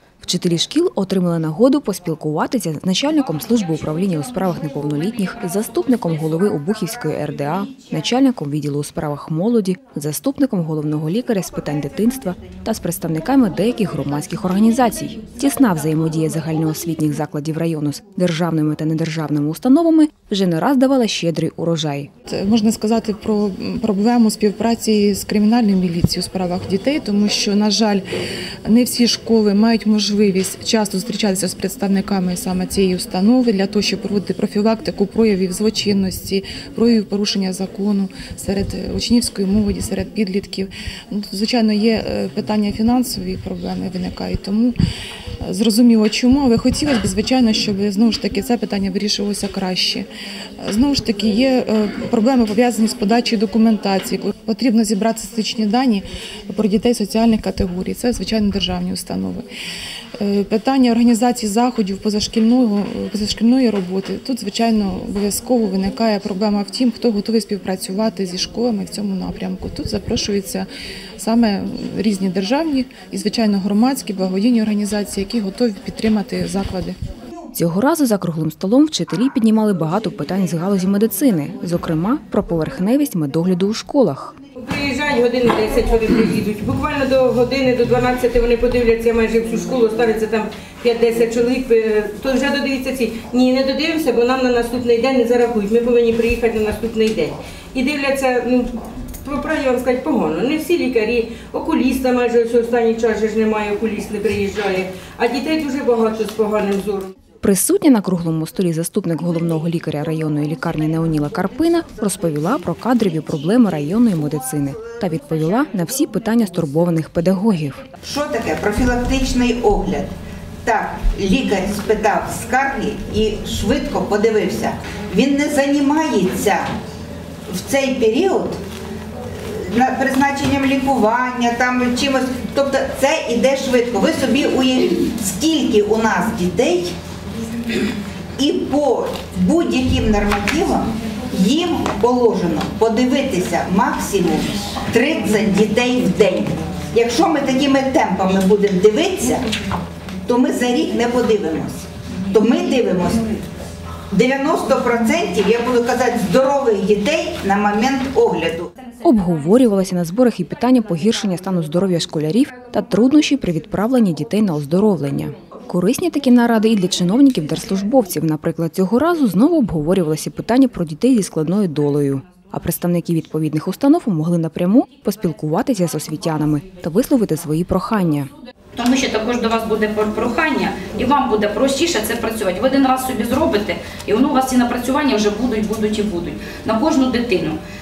Вчителі шкіл отримали нагоду поспілкуватися з начальником служби управління у справах неповнолітніх, заступником голови Обухівської РДА, начальником відділу у справах молоді, заступником головного лікаря з питань дитинства та з представниками деяких громадських організацій. Тісна взаємодія загальноосвітніх закладів району з державними та недержавними установами вже не раз давала щедрий урожай. Це Можна сказати про проблему співпраці з кримінальною міліцією у справах дітей, тому що, на жаль, не всі школи мають можливість часто зустрічатися з представниками саме цієї установи для того, щоб проводити профілактику проявів злочинності, проявів порушення закону серед учнівської молоді, серед підлітків. Ну, Звичайно, є е, питання фінансові проблеми виникають, тому е, зрозуміло чому, але хотілося б, звичайно, щоб знову ж таки це питання вирішувалося краще. Е, Знову ж таки, є е, проблеми пов'язані з подачею документації. Потрібно зібрати статистичні дані про дітей соціальних категорій. Це звичайно державні установи. Е, Питання організації заходів позашкільного позашкільної роботи тут, звичайно, обов'язково виникає проблема в тім, хто готовий співпрацювати зі школами в цьому напрямку. Тут запрошуються саме різні державні і, звичайно, громадські благодійні організації, які готові підтримати заклади. Цього разу за круглим столом вчителі піднімали багато питань з галузі медицини, зокрема про поверхневість медогляду у школах. Приїжджають години 10 вони приїдуть. Буквально до години, до 12 вони подивляться майже всю школу, ставиться там 5-10 чоловік. е, То вже додивіться ці. Ні, не додивимося, бо нам на наступний день не зарахують. Ми повинні приїхати на наступний день. І дивляться, ну, про вам сказати, погано. Не всі лікарі, окуліста майже останній час ж немає, окуліст не приїжджає. А дітей дуже багато з поганим зором. Присутня на круглому столі заступник головного лікаря районної лікарні Неоніла Карпина розповіла про кадрові проблеми районної медицини та відповіла на всі питання стурбованих педагогів. Що таке профілактичний огляд? Так, лікар спитав скарги і швидко подивився. Він не займається в цей період на- призначенням лікування, там чимось. Тобто це іде швидко. Ви собі уявіть, скільки у нас дітей, і по будь-яким нормативам їм положено подивитися максимум 30 дітей в день. Якщо ми такими темпами будемо дивитися, то ми за рік не подивимось. То ми дивимося 90%, я буду казати, здорових дітей на момент огляду. Обговорювалися на зборах і питання погіршення стану здоров'я школярів та труднощі при відправленні дітей на оздоровлення. Корисні такі наради і для чиновників держслужбовців. Наприклад, цього разу знову обговорювалися питання про дітей зі складною долею. А представники відповідних установ могли напряму поспілкуватися з освітянами та висловити свої прохання. Тому що також до вас буде прохання, і вам буде простіше це працювати. Ви один раз собі зробите, і воно у вас ці напрацювання вже будуть, будуть і будуть. На кожну дитину.